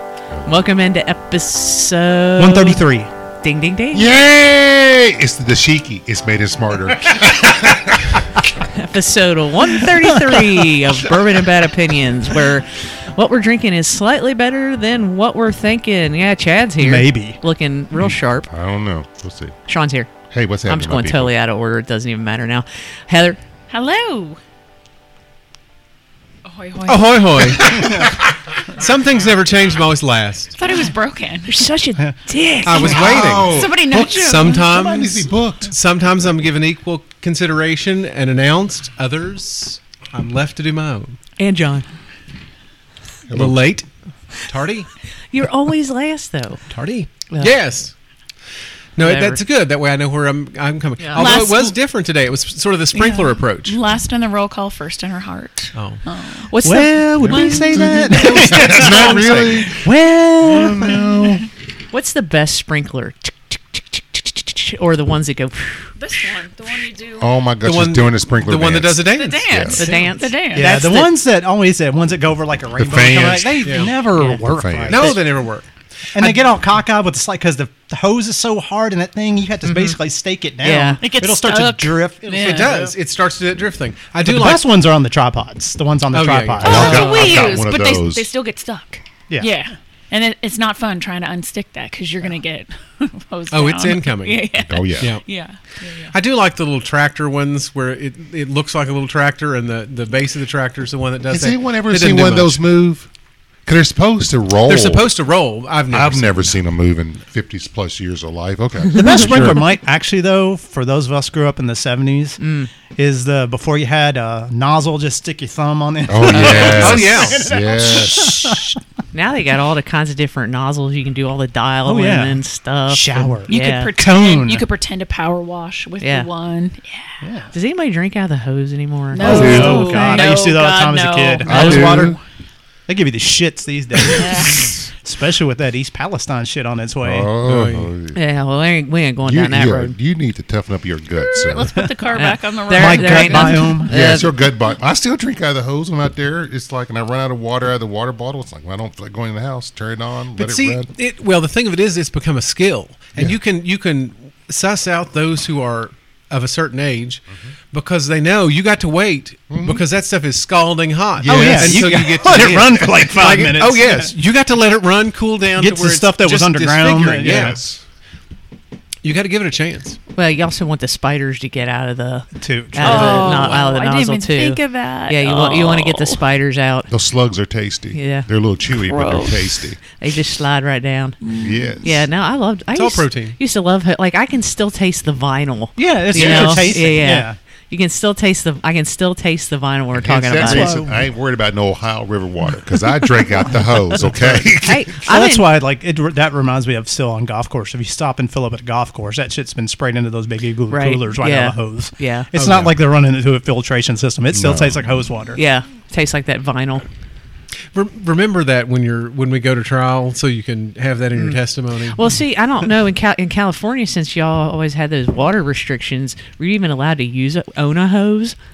Welcome into episode 133. Ding ding ding. Yay! It's the dashiki. It's made it smarter. Episode 133 of Bourbon and Bad Opinions, where what we're drinking is slightly better than what we're thinking. Yeah, Chad's here. Maybe. Looking real sharp. I don't know. We'll see. Sean's here. Hey, what's happening? I'm just going my people? totally out of order. It doesn't even matter now. Heather. Hello. Ahoy, hoy. Ahoy hoy. Some things never change, most last. thought it was broken. You're such a dick. I was Wow. Somebody waiting. knows you. Somebody needs to Sometimes, be booked. sometimes I'm given equal consideration and announced. Others, I'm left to do my own. and John. A little late, tardy, You're always last though. tardy. Yeah. Yes. No, Whatever. that's good. That way I know where I'm I'm coming. Yeah. Although Last- it was different today. It was sort of the sprinkler approach. Last in the roll call, first in her heart. Oh. What's Well, would we say that? Not really. well, Oh, no. the What's the best sprinkler? Or the ones that go This one, the one you do. Oh my gosh, she's doing a sprinkler. The one that does dance. a dance. The dance. the dance. The dance. yeah, That's the, the- ones that always the ones that go over like a rainbow. and come back, fans. they Yeah. never Yeah. work The right. fans. No, they never work. and they get all cockeyed with the like because the, the hose is so hard and that thing you have to basically stake it down. Yeah. It gets it'll start stuck. to drift. It'll Yeah. Mm-hmm. It does. It starts to do that drift thing. I But do the like best ones are on the tripods. The ones on the Oh, yeah, yeah. tripods. Oh, Oh, I've got- we I've got use, one of but they, those. they still get stuck. Yeah. Yeah. And it, it's not fun trying to unstick that because you're going to get hosed Oh, it's down. incoming. Yeah. Yeah. Oh yeah. Yeah. yeah. yeah. I do like the little tractor ones where it, it looks like a little tractor and the, the base of the tractor is the one that does Has that. anyone ever That doesn't seen do one of much. those move? Because they're supposed to roll. They're supposed to roll. I've never. I've seen never them. seen them move in 50s plus years of life. Okay. The best sprinkler might actually though, for those of us who grew up in the '70s, Mm. is the before you had a nozzle, just stick your thumb on it. Oh yes. Oh, yeah. Yes. Now they got all the kinds of different nozzles. You can do all the dial Oh, yeah. and stuff. Shower. And- You yeah. could pretend. Cone. You could pretend to power wash with Yeah. the one. Yeah. Does anybody drink out of the hose anymore? No. dude. Oh, God, I used to do that all the No, time as a God, kid. no. I Hose do. water. They give you the shits these days, especially with that East Palestine shit on its way. Oh, Yeah, well, we ain't, we ain't going you, down that you- road. you need to toughen up your guts. sir. Let's put the car back on the road. There- My there gut ain't nothing- biome. uh, Yeah, it's your gut bite. I still drink out of the hose when out there. It's like, and I run out of water out of the water bottle. It's like, well, I don't feel like going in the house. Turn it on, But let see, it run. it, well, the thing of it is, it's become a skill, and you can you can suss out those who are of a certain age Mm-hmm. because they know you got to wait because that stuff is scalding hot. Oh yeah, and you, so you got- get to let the it end. run for like five Like, minutes. Oh yes, you got to let it run, cool down. Gets to where the it's stuff that was just underground, disfiguring. yeah. Yes, you got to give it a chance. Well, you also want the spiders to get out of the Too. out of the, Oh. no- out of the I didn't nozzle even too. think of that. Yeah, you want you want to get the Oh. spiders out. Those slugs are tasty. Yeah. They're a little chewy, but Gross. they're tasty. They just slide right down. Yes. Yeah, no, I loved. I It's all used, protein. Used to love ho- like I can still taste the vinyl. Yeah, it's you yeah, know? tasty. Yeah, Yeah, yeah. You can still taste the. I can still taste the vinyl when we're Hence talking that about. it. reason, I ain't worried about no Ohio River water because I drank out the hose, okay? Hey, Well, I'm that's in- why like it, that reminds me of still on golf course. If you stop and fill up at a golf course, that shit's been sprayed into those big igloo Right, coolers right yeah, out of the hose. yeah. it's not like they're running it through a filtration system. It still tastes like hose water. Yeah, tastes like that vinyl. Re- remember that when you're when we go to trial, so you can have that in your testimony. Well, see, I don't know in Cal- in California since y'all always had those water restrictions. Were you even allowed to use a, own a hose?